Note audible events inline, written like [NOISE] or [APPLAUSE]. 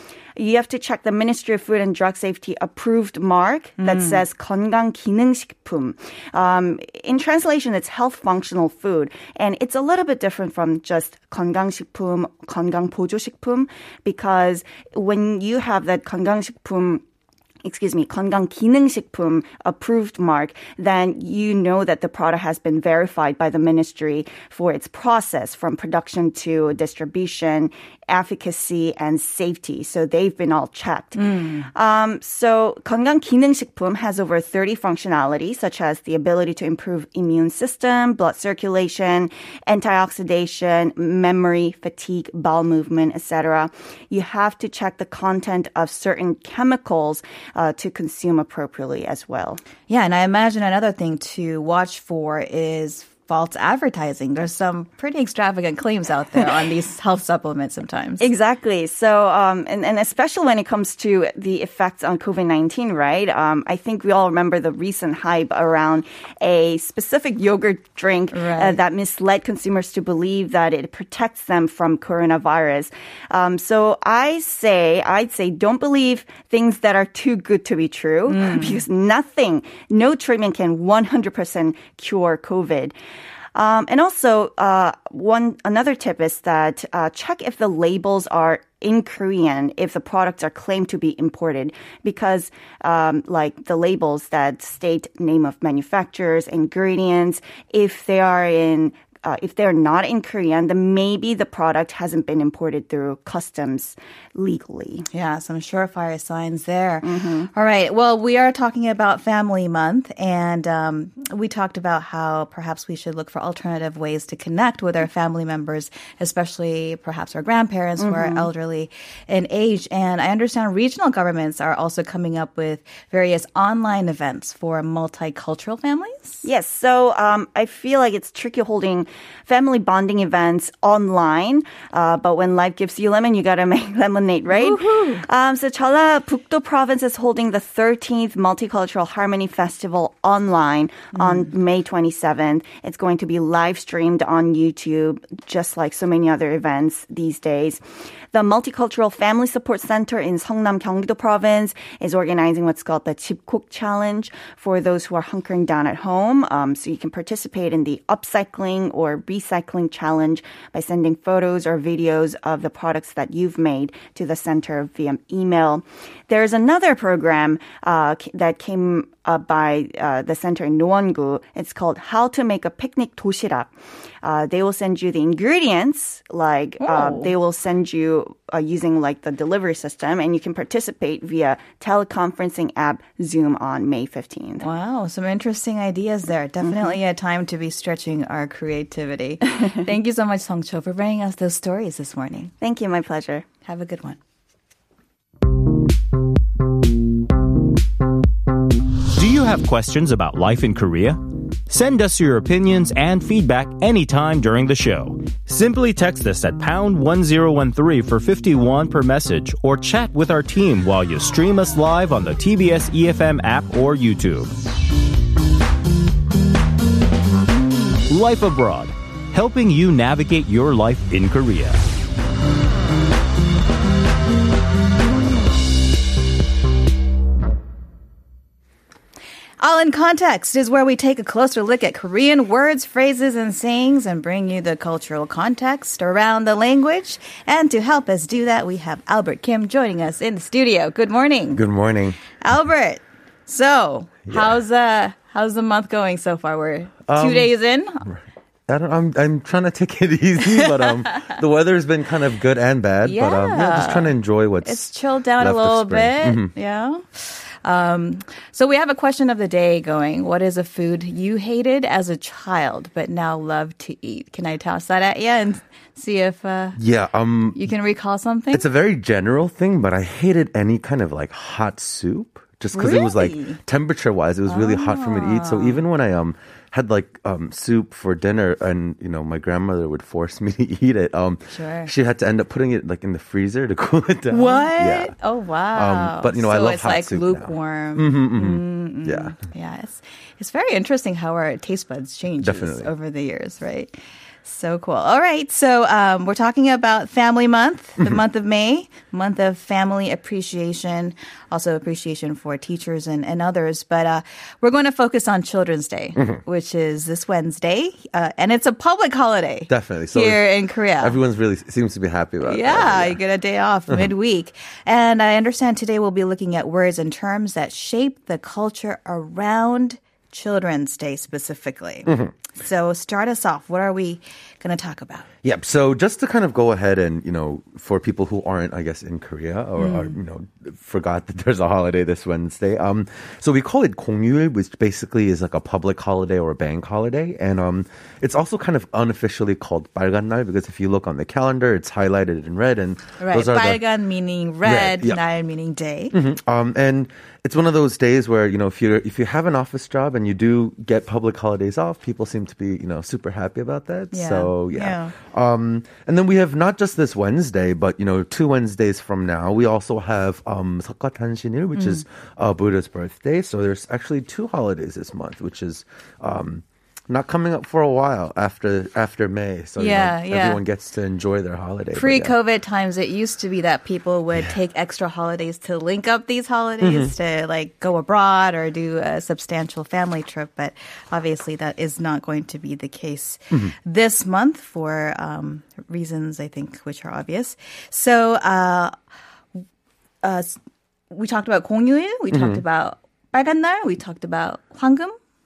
you have to check the Ministry of Food and Drug Safety approved mark that hmm. says 건강 기능식품. Um, in translation, it's health functional food, and it's a little bit different from just 건강식품, 건강보조식품, because when you have that 건강식품 excuse me, konggang kineng sikpum approved mark, then you know that the product has been verified by the ministry for its process from production to distribution, efficacy, and safety. So they've been all checked. Mm. Um, so sikpum has over 30 functionalities, such as the ability to improve immune system, blood circulation, antioxidant, memory, fatigue, bowel movement, etc. You have to check the content of certain chemicals uh, to consume appropriately as well. Yeah, and I imagine another thing to watch for is false advertising. There's some pretty extravagant claims out there on these [LAUGHS] health supplements sometimes. Exactly. So, um, and, and especially when it comes to the effects on COVID 19, right? Um, I think we all remember the recent hype around a specific yogurt drink uh, that misled consumers to believe that it protects them from coronavirus. Um, so I say, I'd say, don't believe things that are too good to be true [LAUGHS] because nothing, no treatment can 100% cure COVID. Um, and also, uh, one another tip is that uh, check if the labels are in Korean if the products are claimed to be imported, because um, like the labels that state name of manufacturers, ingredients, if they are in uh, if they're not in Korean, then maybe the product hasn't been imported through customs legally. Yeah, some surefire signs there. All right. Well, we are talking about Family Month, and um, we talked about how perhaps we should look for alternative ways to connect with our family members, especially perhaps our grandparents who are elderly in age. And I understand regional governments are also coming up with various online events for multicultural families. Yes, so um, I feel like it's tricky holding family bonding events online, uh, but when life gives you lemon, you gotta [LAUGHS] make lemonade, right? Um, so Jeollabuk-do province is holding the 13th Multicultural Harmony Festival online on May 27th. It's going to be live streamed on YouTube, just like so many other events these days. The Multicultural Family Support Center in Seongnam, Gyeonggi-do province is organizing what's called the Chipcook Challenge for those who are hunkering down at home. Um, so you can participate in the upcycling or recycling challenge by sending photos or videos of the products that you've made to the center via email. There's another program uh, that came up by uh, the center in Noongu. It's called How to Make a Picnic Doshirak. Uh, they will send you the ingredients, like uh, Oh. they will send you uh, using like the delivery system, and you can participate via teleconferencing app Zoom on May 15th. Wow, some interesting ideas there. Definitely a time to be stretching our creativity. [LAUGHS] Thank you so much, Song Cho, for bringing us those stories this morning. Thank you, my pleasure. Have a good one. Do you have questions about life in Korea? Send us your opinions and feedback anytime during the show. Simply text us at pound 1013 for 51 per message or chat with our team while you stream us live on the TBS EFM app or YouTube. Life Abroad. helping you navigate your life in Korea. All in Context is where we take a closer look at Korean words, phrases, and sayings and bring you the cultural context around the language. And to help us do that, we have Albert Kim joining us in the studio. Good morning. Good morning. Albert. So, how's uh how's the month going so far? We're two Um, days in. I don't, I'm I'm trying to take it [LAUGHS] easy, but um, the weather's been kind of good and bad. But um, yeah, just trying to enjoy what's. It's chilled down a little bit. Yeah. Um, so we have a question of the day going. What is a food you hated as a child but now love to eat? Can I toss that at you and see if uh, yeah, um, you can recall something? it's a very general thing, but I hated any kind of like hot soup just because it was like temperature wise, it was really hot for me to eat. So even when I um had like um soup for dinner, and you know my grandmother would force [LAUGHS] me to eat it, um, Sure. she had to end up putting it like in the freezer to [LAUGHS] cool it down. what? Yeah. Oh wow! Um, but, you know, so I love it's hot like soup now. lukewarm. Mm-hmm, Yeah. Yeah, it's it's very interesting how our taste buds change over the years, right? So cool. All right, so um, we're talking about Family Month, the month of May, month of family appreciation, also appreciation for teachers and, and others. But uh, we're going to focus on Children's Day, which is this Wednesday, uh, and it's a public holiday. Definitely. So here in Korea. Everyone's really seems to be happy about it. Yeah, that. you get a day off midweek. And I understand today we'll be looking at words and terms that shape the culture around Children's Day specifically. So start us off. What are we going to talk about. yeah. So just to kind of go ahead and, you know, for people who aren't, I guess, in Korea or, mm. you know, forgot that [LAUGHS] there's a holiday this Wednesday. Um, so we call it Kongyul, which basically is like a public holiday or a bank holiday. And um, it's also kind of unofficially called 빨간 날 because if you look on the calendar, it's highlighted in red. And right. those are 빨간 the, meaning red, red yeah. 날 meaning day. Mm-hmm. Um, and it's one of those days where, you know, if you if you have an office job and you do get public holidays off, people seem to be, you know, super happy about that. Yeah. So Oh, yeah. yeah. Um, and then we have not just this Wednesday, but you know, two Wednesdays from now, we also have um, which mm. is uh, Buddha's birthday. So there's actually two holidays this month, which is um, not coming up for a while after after May. So yeah, you know, yeah. everyone gets to enjoy their holiday. Pre COVID yeah. times, it used to be that people would yeah. take extra holidays to link up these holidays mm-hmm. to like go abroad or do a substantial family trip. But obviously, that is not going to be the case mm-hmm. this month for um, reasons I think which are obvious. So. Uh, uh, we talked about 공휴일, we mm-hmm. talked about 빨간 we talked about 황금,